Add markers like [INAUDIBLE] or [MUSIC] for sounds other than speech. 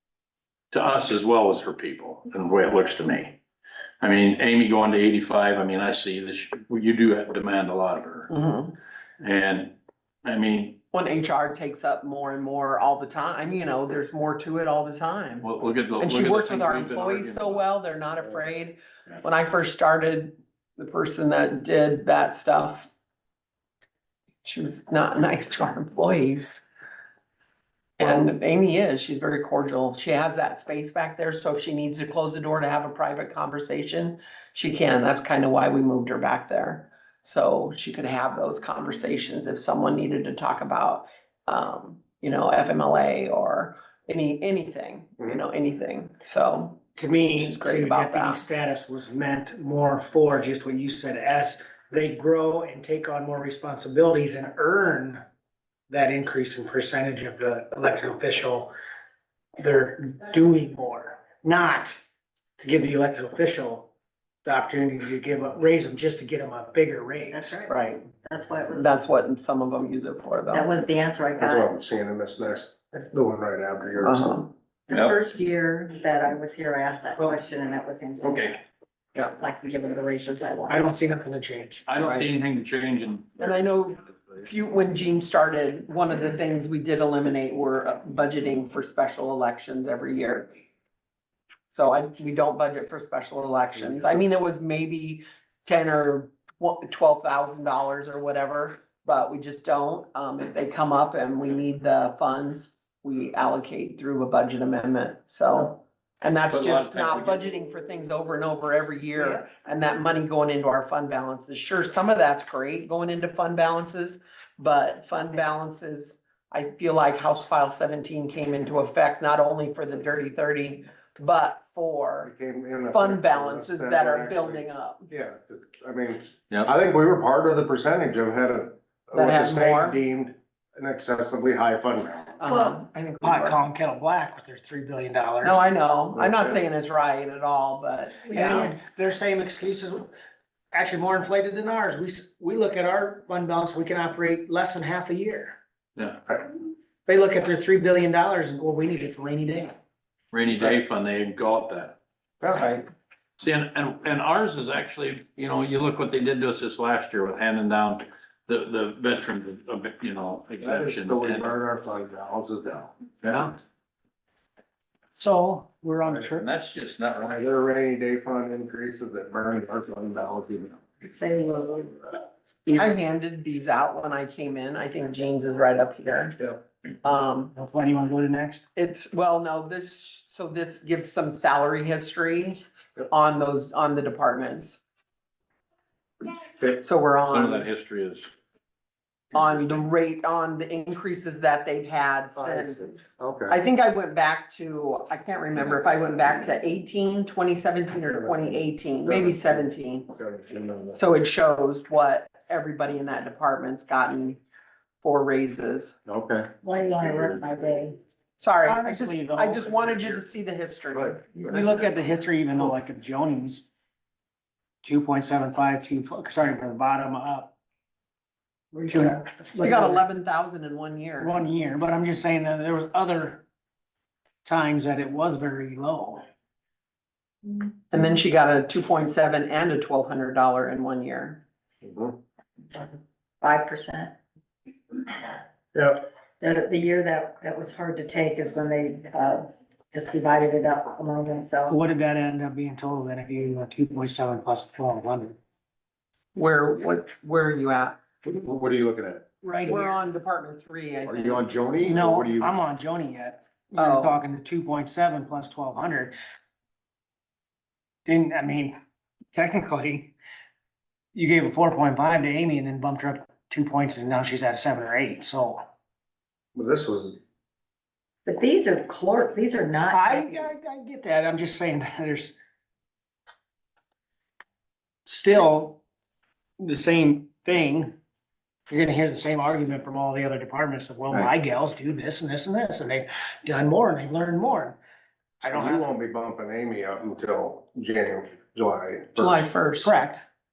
To us as well as her people, and the way it looks to me. I mean, Amy going to eighty-five, I mean, I see that she- you do have- demand a lot of her. Mhm. And, I mean, When HR takes up more and more all the time, you know, there's more to it all the time. look look at the. And she look at the works with things our we've been employees arguing so about. well, they're not Yeah. afraid. Yeah. When I first started, the person that did that stuff, she was not [LAUGHS] nice to our employees. And Amy is, she's very cordial. She has that space back there, so if she needs to close the door to have a private conversation, she can. That's kind of why we moved her back there. So she could have those conversations if someone needed to talk about, um, you know, FMLA or any, anything, you know, anything, so. to me, She's great to about deputy that. status was meant more for just what you said, as they grow and take on more responsibilities and earn that increase in percentage of the elected official, they're doing more, not to give the elected official the opportunity to give up, raise them just to get them a bigger raise. That's right. Right. That's why it was, That's what some of them use it for that though. was the answer I That's what got. I'm seeing in this next, the one right after yours. Uh-huh. The Yep. first year that I was here, I asked that question and that was the answer. Okay, Like, give them the raises I want. I don't see nothing to change. I don't see anything to change in. And I know If you, when Jean started, one of the things we did eliminate were uh, budgeting for special elections every year. So I, we don't budget for special elections. I mean, it was maybe ten or twelve thousand dollars or whatever, but we just don't. Um, if they come up and we need the funds, we allocate through a budget amendment, so. And that's But a lot of just times not we get- budgeting for things over and over every year and that money going into our fund balances. Sure, some of that's great going into fund balances. But fund balances, I feel like House File seventeen came into effect not only for the dirty thirty, but for Came in a- fund balances that are building up. Yeah, I mean, Yep. I think we were part of the percentage of had a, what the had more? state deemed an excessively high fund balance. Um, I think. we Pot were. calling kettle black with their three billion dollars. No, I know. I'm not saying it's right at all, but yeah, And their same excuses, actually more inflated than ours. We, s- we look at our fund balance, we can operate less than half a year. Yeah, They look at their three billion dollars and, well, we need it for rainy day. rainy day fund, they got that. right. And, and, and ours is actually, you know, you look what they did to us this last year with handing down the, the veteran, uh, you know, That is exemption. the way we and- burn our fund balances down. Yeah, So we're on the and trip. that's just not right. Their rainy day fund increases that burn our fund balances down. Say, well, I handed these out when I came in. I think Jeans is right up here. Yep. Um, Why do you wanna go to next? It's, well, no, this, so this gives some salary history Yep. on those, on the departments. Yep. So we're Some of that on, history is. on the rate, on the increases that they've had I since. see. Okay. I think I went back to, I can't remember if I went back to 18, 2017, or twenty eighteen, maybe seventeen. So it shows what everybody in that department's gotten for raises. Okay. why do you wanna ruin my day? Sorry, I just, Honestly, though- I just wanted you to see the history. Right. We look at the history, even though like at Joni's, two point seven five, two, starting from the bottom up. We We got eleven thousand in one year. One year, but I'm just saying that there was other times that it was very low. And then she got a two point seven and a twelve hundred dollar in one year. Mhm. Five percent. Yep. The, the year that, that was hard to take is when they, uh, just divided it up among themselves. What did that end up being total then if you, uh, two point seven plus twelve hundred? Where, what, where are you at? What what are you looking at? Right We're here. on department three, I Are you think. on Joni? or No, What are you? I'm on Joni yet. We're Oh. talking to two point seven plus twelve hundred. Didn't, I mean, technically, you gave a four point five to Amy and then bumped her up two points and now she's at a seven or eight, so. Well, This was, But these are clerk, these are not. I, I, I get that, I'm just saying that there's still the same thing, you're gonna hear the same argument from all the other departments of, well, my Right. gals do this and this and this, and they've done more and they've learned more. I don't you have, won't be bumping Amy up until January, July. July 1st. first. correct,